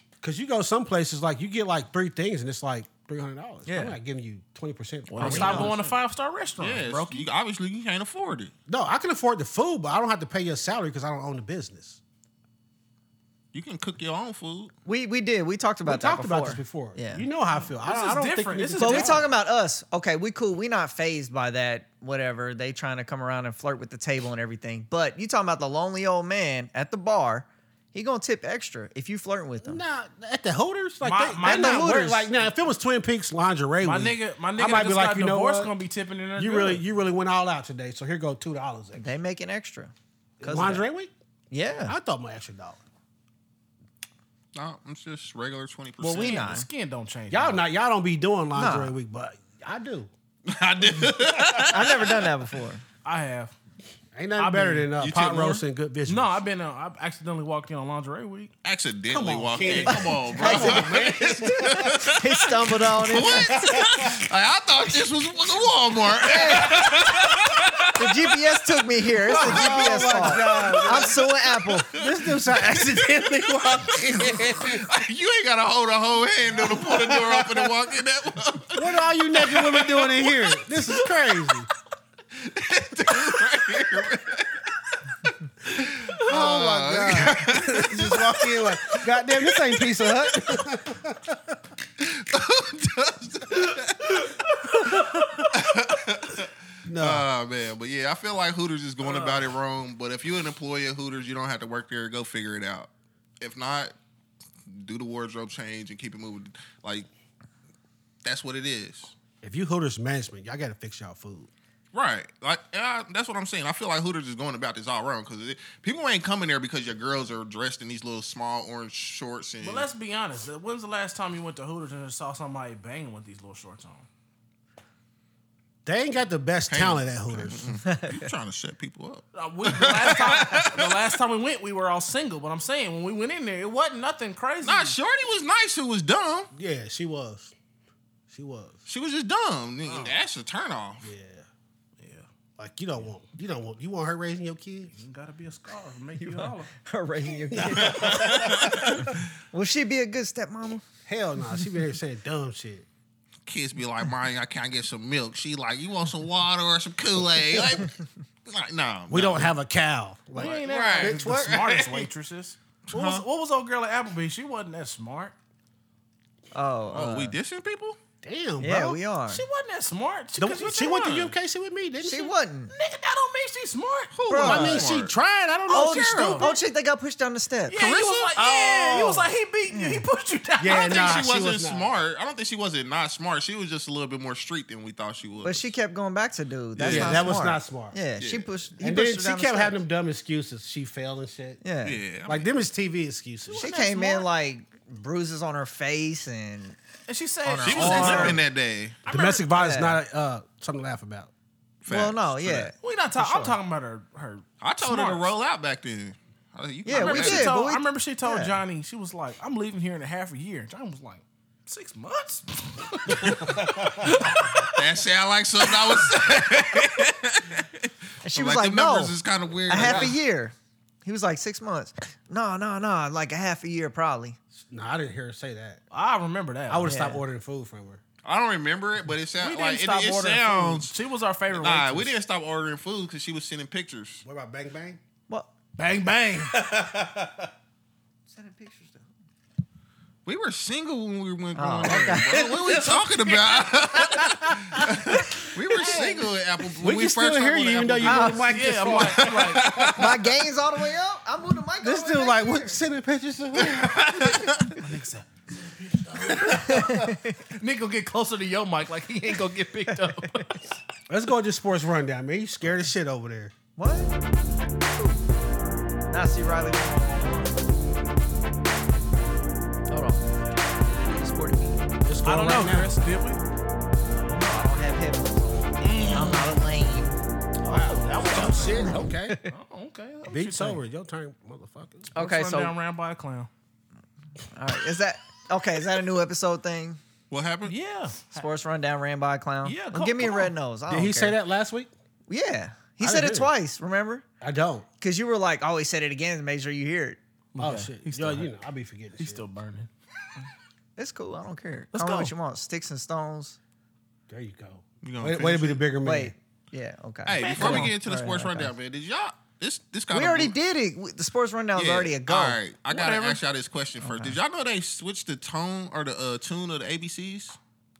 Cause you go some places like you get like three things and it's like three hundred dollars. Yeah. I'm not giving you twenty percent. I stopped going to five star restaurants, Yeah, bro. bro. You, obviously you can't afford it. No, I can afford the food, but I don't have to pay your salary because I don't own the business. You can cook your own food. We we did. We talked We about that talked before. about this before. Yeah. You know how I feel. I, This don't- is I don't different. think This is But So we Yeah. talking about us. Okay, we cool. We not phased by that. Whatever they trying to come around and flirt with the table and everything. But you talking about the lonely old man at the bar? He gonna tip extra if you flirting with him. Nah, at the Hooters, like My- they, my they're not nigga- wearing- Hooters. Like now, if it was Twin Peaks lingerie, My week, nigga, my I nigga might that be just like, got you know divorced what? gonna be tipping in there. you really, you really went all out today. So here go two dollars. They making extra. 'cause of that. Lingerie week? Yeah. I thought my extra dollar. No, I'm just regular twenty Well, percent. we the not. skin don't change. Y'all not, y'all don't be doing lingerie Nah. week, but I do. I do. I never done that before. I have. Ain't nothing I better mean, than uh, you pot took more? roast and good visuals. No, I've been. Uh, I accidentally walked in on lingerie week. Accidentally on, walked kid. in. Come on, bro. what? he stumbled on it. I thought this was Walmart. The GPS took me here. It's the GPS fault. I'm suing Apple. Oh this dude's not accidentally walked in. you ain't gotta hold a whole handle to pull the door open and walk in that one. What are all you naked women doing in here? This is crazy. Oh my god! Just walk in like, goddamn, this ain't Pizza Hut. no, Oh man, but yeah, I feel like Hooters is going about it wrong. But if you're an employee at Hooters, you don't have to work there. Go figure it out. If not, do the wardrobe change and keep it moving. Like that's what it is, if you Hooters management, y'all gotta fix y'all food. right? Like and I, that's what I'm saying. I feel like Hooters is going about this all wrong because people ain't coming there because your girls are dressed in these little small orange shorts and But let's be honest. uh, When's the last time you went to Hooters and saw somebody banging with these little shorts on? They ain't got the best talent at Hooters. you trying to shut people up. Uh, we, the, last time, the last time we went, we were all single. But I'm saying when we went in there, it wasn't nothing crazy. Nah, Shorty was nice. Who was dumb? yeah, she was. She was. She was just dumb. That's a turnoff. Yeah. yeah, Like you don't want you don't want you want her raising your kids. you gotta be a scarf, make you holler. Raising your kid. Will she be a good stepmama? Hell no, she been here saying dumb shit. kids be like, "Mommy, I can't get some milk." She like, "You want some water or some Kool Aid?" Like, like, no, We no. don't have a cow. Like, We ain't Right. that Bitch, the smartest waitresses. What was, what was old girl at Applebee's? She wasn't that smart. Oh, Oh, uh, we dissing people? damn, bro. yeah, we are. She wasn't that smart. She, The- 'cause what she they went run? to UKC with me, didn't she? She wasn't. Nigga, that don't mean she's smart. Bro, I mean, she tried. I don't know. Oh, if she the Cheryl. stupid. Oh, chick, they got pushed down the steps. Yeah, you was Carissa? like, yeah, you was Oh. like, he beat you, he pushed you down. Yeah, I don't think nah, she she was wasn't not. smart. I don't think she wasn't not smart. She was just a little bit more street than we thought she was. But she kept going back to dude. That's Yeah, not that smart. was not smart. Yeah, she Yeah. pushed. He and pushed then her she down kept the having them steps. dumb excuses. She failed and shit. yeah, Yeah. I Like mean, them is TV excuses. She Wasn't that came in smart? like bruises on her face and And she said she was I tripping remember- that day. Domestic violence yeah. not uh, something to laugh about. well, no, Facts. yeah, We not talking. I'm talking about her. Her. I told her to smarts. roll out back then. I said, you Yeah, remember we Remember that? she did. told- but we- I remember she told yeah. Johnny. She was like, "I'm leaving here in a half a year." Johnny was like, six months." That sound like something I was saying. and she was like, like, the "No, numbers is kind of weird. a half a year." He was like six months. No, no, no, like a half a year probably. No, I didn't hear her say that. I remember that. I would have Yeah. stopped ordering food from her. I don't remember it, but it We sounds didn't like it, stop it ordering. food. sounds. She was our favorite. Nah, we waitress. didn't stop ordering food because she was sending pictures. What about Bang Bang? Well, Bang bang. sending pictures though. We were single when we Oh, went growing up. bro. What are we talking about? we were single at Apple. We when can still started hear going you, to even though you Applebee's. didn't like this. yeah, I'm like, I'm like, My gain's all the way up. I moved the mic. This all the way dude back like what sending pictures of her? Nick gonna get closer to your mic, like he ain't gonna get picked up. Let's go to the sports rundown, man. You scared as shit over there. What? Now see Riley. Hold on. Sporting. No, Let's go I don't know, right now. Chris. Did we? I don't have headphones. on. I'm not a lame. Wow, that was some shit. Okay. Oh, okay. that's what you Big think. sober. Your turn, motherfucker. Okay, Let's so run all down ran by a clown. right, is that okay? Is that a new episode thing? What happened? Yeah. Sports rundown ran by a clown. Yeah, Well, come- give me a come red on. nose. I Did don't he say care. that last week? Yeah, he I said didn't hear it. it twice. Remember? I don't. Because you were like, "Oh, he said it again." to Make sure you hear it. Oh Yeah, shit. he's Yo, still you know, I'll be forgetting. He's shit. still burning. It's cool. I don't care. Let's I don't know go. what you want. Sticks and stones. There you go. You gonna way, way to finish be the bigger man. Wait. Yeah. Okay. Hey, before come we on. get into the All right, sports okay. rundown, man, did y'all this this kind We already did it. We- The sports rundown is already a go. All right, I gotta Whatever. ask y'all this question first. Did y'all know they switched the tone or the uh, tune of the ABCs?